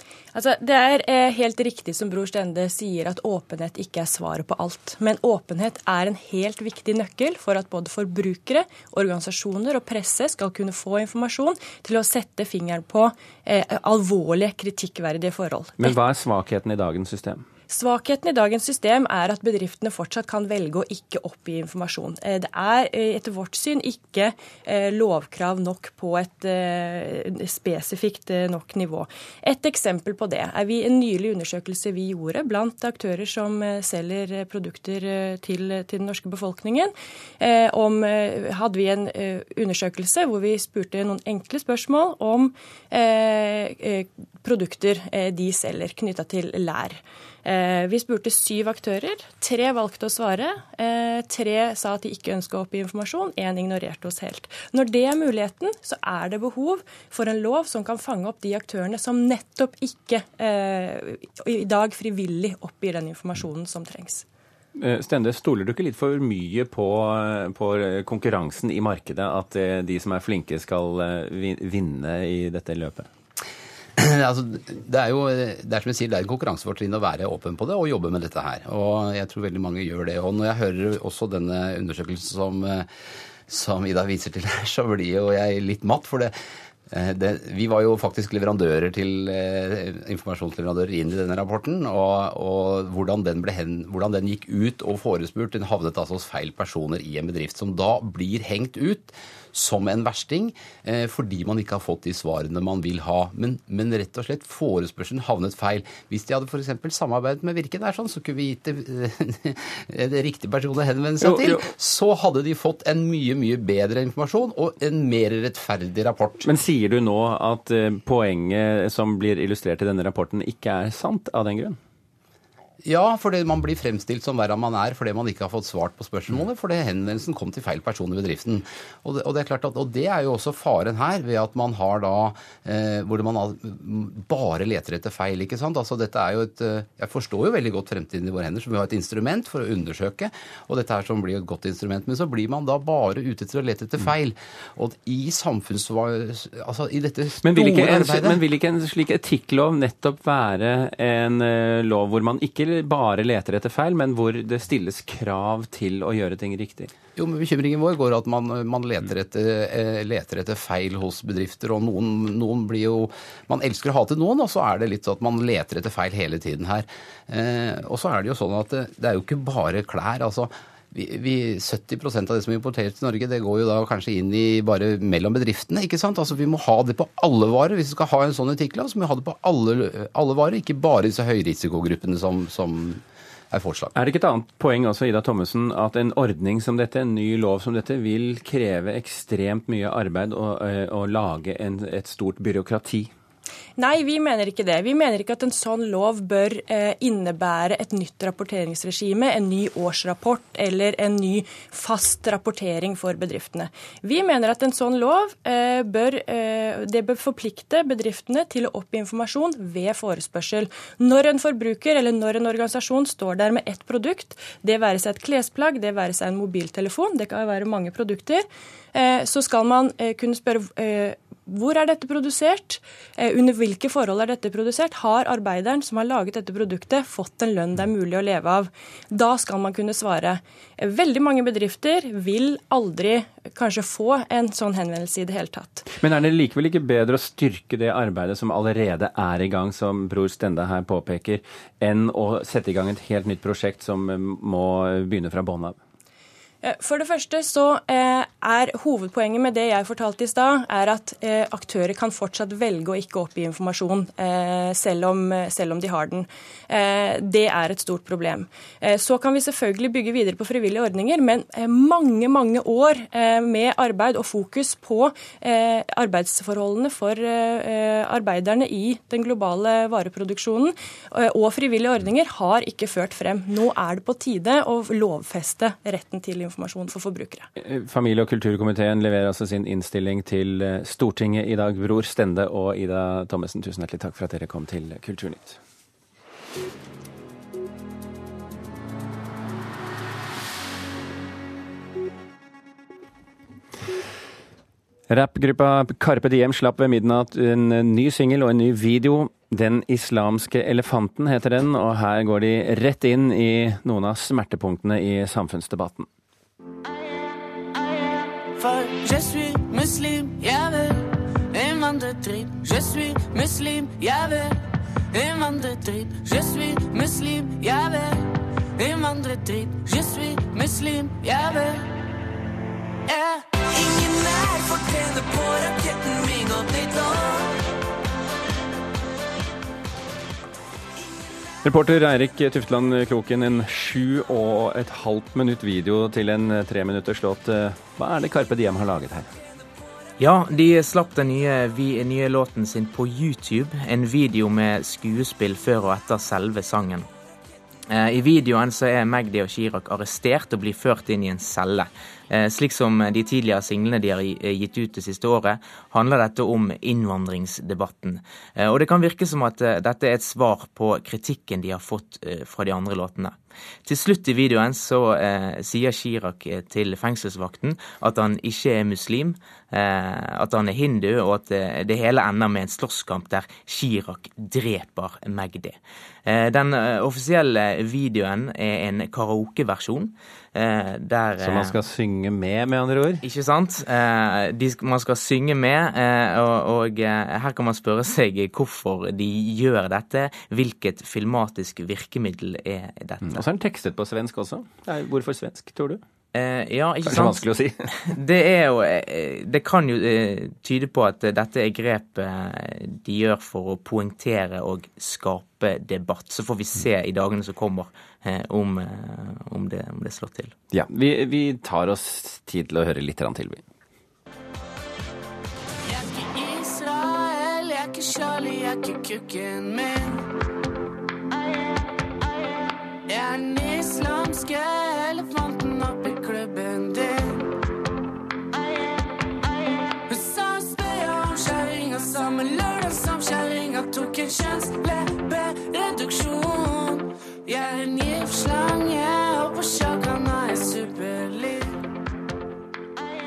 Altså, det er eh, helt riktig som Bror Stende sier at åpenhet ikke er svaret på alt. Men åpenhet er en helt viktig nøkkel for at både forbrukere, organisasjoner og presse skal kunne få informasjon til å sette fingeren på eh, alvorlige, kritikkverdige forhold. Men hva er svakheten i dagens system? Svakheten i dagens system er at bedriftene fortsatt kan velge å ikke oppgi informasjon. Eh, det er eh, etter vårt syn ikke eh, lovkrav nok på et spesifikt nok nivå. Et eksempel på det er vi en nylig undersøkelse vi gjorde blant aktører som selger produkter til, til den norske befolkningen. Om, hadde vi en undersøkelse hvor vi spurte noen enkle spørsmål om produkter de selger knytta til lær. Eh, vi spurte syv aktører. Tre valgte å svare. Eh, tre sa at de ikke ønska å oppgi informasjon. Én ignorerte oss helt. Når det er muligheten, så er det behov for en lov som kan fange opp de aktørene som nettopp ikke eh, i dag frivillig oppgir den informasjonen som trengs. Stende, stoler du ikke litt for mye på, på, konkurransen i markedet? At de som er flinke skal vinne i dette løpet? altså, det er jo det er som jeg sier, det er en konkurransefortrinn å være åpen på det og jobbe med dette her. Og jeg tror veldig mange gjør det. Og når jeg hører også denne undersøkelsen som, som Ida viser til her, så blir jo jeg litt matt. for det Eh, det, vi var jo faktisk leverandører til eh, informasjonsleverandører inn i denne rapporten. Og, og hvordan, den hen, hvordan, den gikk ut og forespurt, den havnet altså hos feil personer i en bedrift. Som da blir hengt ut som en versting eh, fordi man ikke har fått de svarene man vil ha. Men, men rett og slett forespørselen havnet feil. Hvis de hadde f.eks. samarbeidet med Virke der, sånn, så kunne vi gitt det, det riktige personen å henvende seg til, så hadde de fått en mye, mye bedre informasjon og en mer rettferdig rapport. Men sier Sier du nå at eh, poenget som blir illustrert i denne rapporten, ikke er sant av den grunn? Ja, fordi man blir fremstilt som verre man er fordi man ikke har fått svart på spørsmålet, fordi henvendelsen kom til feil person i bedriften. Og det, og det, er klart at, og det er jo også faren her, ved at man har da eh, Hvor man bare leter etter feil. ikke sant? Altså dette er jo et eh, Jeg forstår jo veldig godt fremtiden i våre hender, som vi har et instrument for å undersøke, og dette her som blir et godt instrument. Men så blir man da bare ute etter å lete etter feil. Og i samfunns... Altså i dette store men vil ikke en, arbeidet Men vil ikke en slik etikklov nettopp være en uh, lov hvor man ikke bare leter etter feil, men hvor det stilles krav til å gjøre ting riktig. Jo, men Bekymringen vår går at man, man leter, etter, eh, leter, etter, feil hos bedrifter. og noen, noen, blir jo, Man elsker å hate noen, og så er det litt sånn at man leter etter feil hele tiden her. Eh, og så er det jo sånn at det, det er jo ikke bare klær. altså vi, vi, 70% av det som importeres til Norge, det går jo da kanskje inn i bare mellom bedriftene. ikke sant? Altså Vi må ha det på alle varer. Hvis vi skal ha en sånn etikklov, så må vi ha det på alle, alle varer, ikke bare disse høyrisikogruppene som, som er forslag. Er det ikke et annet poeng også, Ida Thommessen, at en ordning som dette, en ny lov som dette, vil kreve ekstremt mye arbeid å, å lage en, et stort byråkrati? Nei, vi mener ikke det. Vi mener ikke at en sånn lov bør eh, innebære et nytt rapporteringsregime, en ny årsrapport eller en ny fast rapportering for bedriftene. Vi mener at en sånn lov eh, bør, eh, bør forplikte bedriftene til å oppgi informasjon ved forespørsel. Når en forbruker eller når en organisasjon står der med ett produkt, det være seg et klesplagg, det være seg en mobiltelefon, det kan være mange produkter, så skal man kunne spørre hvor er dette produsert? Eh, under hvilke forhold er dette produsert? Har arbeideren som har laget dette produktet, fått en lønn det er mulig å leve av? Da skal man kunne svare. Eh, veldig mange bedrifter vil aldri kanskje få en sånn henvendelse i det hele tatt. Men er det likevel ikke bedre å styrke det arbeidet som allerede er i gang, som Bror Stende her påpeker, enn å sette i gang et helt nytt prosjekt som må begynne fra bånn av? Eh, for det første så eh, er hovedpoenget med det jeg fortalte i stad, er at eh, aktører kan fortsatt velge å ikke oppgi informasjon selv om, selv om de har den. Det er et stort problem. Så kan vi selvfølgelig bygge videre på frivillige ordninger, men mange, mange år med arbeid og fokus på arbeidsforholdene for arbeiderne i den globale vareproduksjonen og frivillige ordninger har ikke ført frem. Nå er det på tide å lovfeste retten til informasjon informasjon for forbrukere. Eh, familie- og kulturkomiteen leverer altså sin innstilling til eh, Stortinget i dag. Bror Stende og Ida Thommessen, tusen hjertelig takk for at dere kom til Kulturnytt. Rappgruppa Carpe Diem slapp ved midnatt en ny singel og en ny video. Den islamske elefanten heter den, og her går de rett inn i noen av smertepunktene i samfunnsdebatten. Muslim, jeg vil innvandrerdrit. Je suis muslim, jeg vil innvandrerdrit. Je suis muslim, jeg vil innvandrerdrit. Je suis muslim, jeg yeah. Ingen her fortjener på raketten min og ditt år. Reporter Eirik Tufteland Kroken, en sju og et halvt minutt video til en tre minutters låt. Hva er det Carpe Diem har laget her? Ja, de slapp den nye, nye låten sin på YouTube. En video med skuespill før og etter selve sangen. Eh, I videoen så er Magdi og Chirag arrestert og blir ført inn i en celle. Eh, slik som de tidligere singlene de har gitt ut det siste året, handler dette om innvandringsdebatten. Eh, og det kan virke som at dette er et svar på kritikken de har fått fra de andre låtene. Til slutt i videoen så eh, sier Chirag til fengselsvakten at han ikke er muslim, eh, at han er hindu, og at det hele ender med en slåsskamp der Chirag dreper Magdi. Eh, den offisielle videoen er en karaokeversjon. Der, Så man skal synge med, med andre ord? Ikke sant. De, man skal synge med, og, og, her kan man spørre seg hvorfor de gjør dette. Hvilket filmatisk virkemiddel er dette? Mm, så er den tekstet på svensk også. Hvorfor svensk, tror du? Eh, ja, ikke Kanskje sant? vanskelig å si. det, er jo, det kan jo tyde på at dette er grepet de gjør for å poengtere og skape debatt. Så får vi se i dagene som kommer om, om, det, om det slår til. Ja, vi, vi, tar oss tid til å høre litt til, vi. Jeg er ikke Israel, jeg er ikke Charlie, jeg er ikke kukken min. Den islamske elefanten oppi klubben din. Hun sa hun spør om kjerringa samme lørdag som kjerringa tok en kjønnsleppereduksjon. Jeg er en giftslange, og på sjakan er jeg superliv.